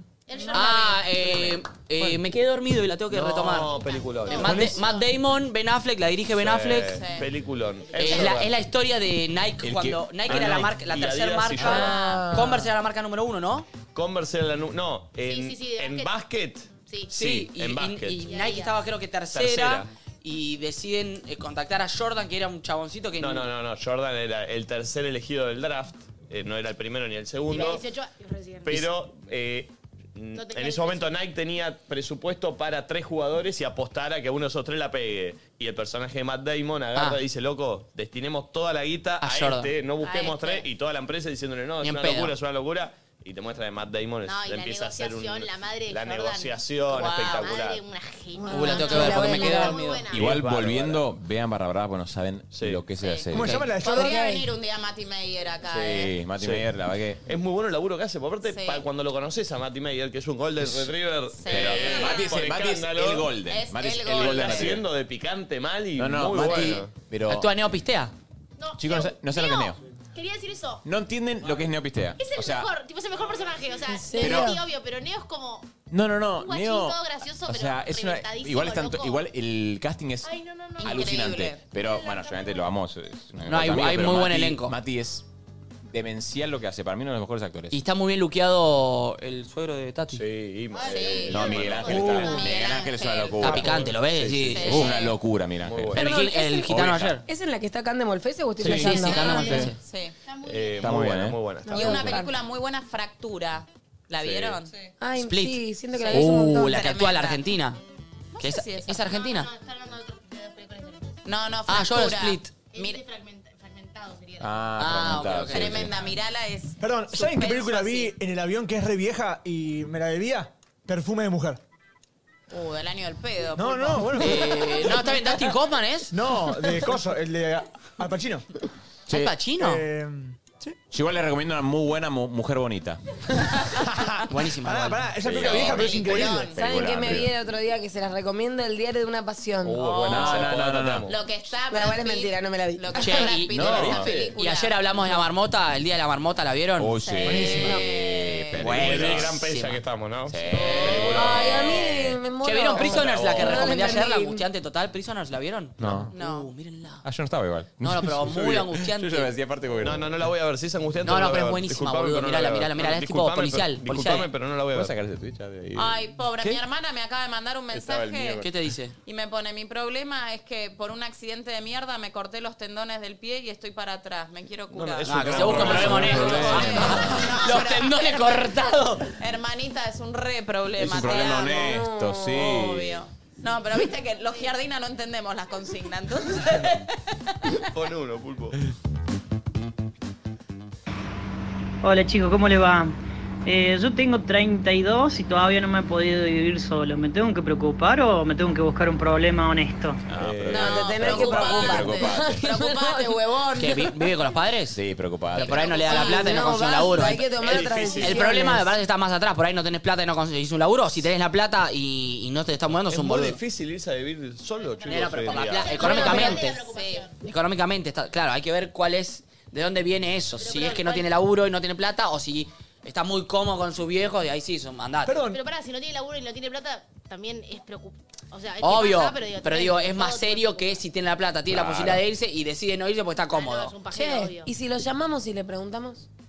Ah, eh, eh, me quedé dormido y la tengo que No, retomar. peliculón. Eh, Matt, Da- Matt Damon, Ben Affleck, la dirige Ben Sí, Affleck. Peliculón. Eh, Es la, es la historia de Nike cuando Nike Ah, era la Nike. marca, la Y tercera Adidas y marca. Jordan. Converse era la marca número uno, ¿no? Converse era la... nu- No, en, sí, sí, de en básquet. basket. Sí. Sí, y, en y- basket. y Nike estaba creo que tercera, Tercera. y deciden eh, contactar a Jordan, que era un chaboncito que No, no, no, no. Jordan era el tercer elegido del draft. eh, no era el primero ni el Tenía segundo. 18 y recién. Pero eh, tenía en ese momento Nike tenía presupuesto para tres jugadores y apostar a que uno de esos tres la pegue. Y el personaje de Matt Damon agarra Ah. y dice, loco, destinemos toda la guita a, Jordan. este, no A busquemos este. tres. Y toda la empresa diciéndole, no, Ni es en una pedo. locura, es una locura. Y te muestra que Matt Damon es- No, y la empieza a hacer un... negociación, la madre de la Jordan. negociación Guau, espectacular. madre, una genia. Uh, la tengo que ver porque me quedé dormido. igual volviendo, vean Barra Brava, porque no saben lo que se hace. ¿Cómo se llama la de Podría Jordan? venir un día Mati Meyer acá, ¿eh? Sí, Mati Meyer, la verdad que... Es muy bueno el laburo que hace, por aparte, Sí. pa- cuando lo conoces a Matty Mayer, que es un Golden Retriever. Pero Mati es, por el, Mati es escándalo. el Golden. Es Mati es el el Golden. Golden. Retriever. Haciendo de picante mal y No, no, muy Mati, bueno. pero... ¿Actúa Neo Pistea? Chicos, no sé, no sé lo que es Neo. Quería decir eso. No entienden lo que es Neopistea. Es el o sea, mejor, tipo, es el mejor personaje. O sea, es serio? obvio, pero Neo es como. no, no, no. Un guachín Neo. todo gracioso, o sea, pero es una. reventadísimo, Igual, es tanto- loco. igual el casting es Ay, no, no, no. alucinante. Increíble. Pero bueno, obviamente lo amo. es una gran hay- amiga, hay pero muy buen Mati- elenco. Mati es demencial lo que hace. Para mí, uno de los mejores actores. Y está muy bien luqueado el suegro de Tati. Ah, Sí, no, Miguel Ángel Uh, está. Miguel Ángel es una locura. Está picante, ¿lo ves? Sí, sí, Es sí. una locura, Miguel Ángel. bueno. El gi- el gitano Oveja. ayer. ¿Es en la que está Cande Molfese o estoy Sí, sí, flasheando? sí, Cande Ah, Molfese. Sí. Eh, Está muy, muy buena, bien, ¿eh? muy buena. está Y muy una buena. película muy buena, Fractura. ¿La Sí. vieron? Ay, Split. sí, siento que la vi hace un Uh, montón. la que actúa la Tremenda. Argentina. Que es, si es es argentina? No, no, Ah, yo Fractura. la Split. Mira- Ah, Ah, fragmentado, ok, sí, Tremenda, mirala es. Perdón, ¿saben qué suspenso película vi así. en el avión que es re vieja y me la bebía? Perfume de mujer. Uh, del año del pedo. No, pulpo. no, bueno. Eh, no, está bien, Dustin Hoffman es. No, de Coso, el de Al Pacino. Sí. Al Pacino. Eh, Yo igual le recomiendo una muy buena mu- mujer bonita. Buenísima. Pará, igual. pará, esa Sí, película vieja, pero es increíble. ¿Saben qué me Peliculón, vi el otro día? Que se las recomienda el diario de una pasión. Uh, Oh. buena, Ah, No, esa no, época no, la no, amo. Lo que está. Pero Brad igual es Pitt- mentira, no me la vi. Lo que Che, está Brad y- Pitt no, en esa no. película. Y ayer hablamos de la marmota, el día de la marmota, ¿la vieron? Uy, Oh, sí. Buenísima. Bueno, Buenísima. el gran pesa que estamos, ¿no? Ay, a mí me muero. Che, ¿vieron Prisoners, la que No la recomendé ayer, la entendí. angustiante total? ¿Prisoners, la vieron? No. No. Uh, mírenla. Ah, yo no estaba igual. No, no, pero muy angustiante. Yo ya me decía aparte porque. No, no, no la voy a ver. Si es angustiante, No, no, la voy pero a es ver. buenísima, Disculpame, boludo. pero no Mirala, la voy a ver. mirala, mirala. Es tipo Disculpame, policial, pero- policial. Disculpame, pero no la voy a ¿Puedes ver. sacar ese Twitch? Ah, de ahí. Ay, pobre, ¿Qué? mi hermana me acaba de mandar un Estaba el mensaje miedo. ¿Qué te dice? y me pone, mi problema es que por un accidente de mierda me corté los tendones del pie y estoy para atrás, me quiero curar. no, es Ah, un que gran se busca un problema problema, honesto. un problema. Los tendones cortados. Hermanita, es un re problema. Es un te problema amo. ¿eh? honesto, sí. Obvio. No, pero viste que los giardinas no entendemos las consignas, entonces. Pon uno, pulpo. Hola chicos, ¿cómo les va? Eh, yo tengo 32 y todavía no me he podido vivir solo. ¿Me tengo que preocupar o me tengo que buscar un problema honesto? Ah, pero- No, te tenés que preocupate, preocupar. Preocupate, huevón. ¿Qué, vi- ¿Vive con los padres? Sí, preocupada. Pero por ahí no le da la plata y no consigue un laburo. Hay que tomar otras El decisiones. problema me parece que está más atrás. Por ahí no tenés plata y no conseguís un laburo. Si tenés la plata y, y no te estás mudando, Es son muy boludo. difícil irse a vivir solo, chicos. No, no, pero hoy por la día. plata- económicamente. Sí. Económicamente, está, claro, hay que ver cuál es de dónde viene eso. si es que no tiene laburo y no tiene plata o si está muy cómodo con sus viejos y ahí sí, son mandate. Pero pará, si no tiene laburo y no tiene plata, también es preocupante. O sea, es que Obvio, pasa, pero digo, también es más todo- serio que si tiene la plata, tiene la Claro. posibilidad de irse y decide no irse porque está cómodo. pajero, obvio. ¿y si lo llamamos y le preguntamos?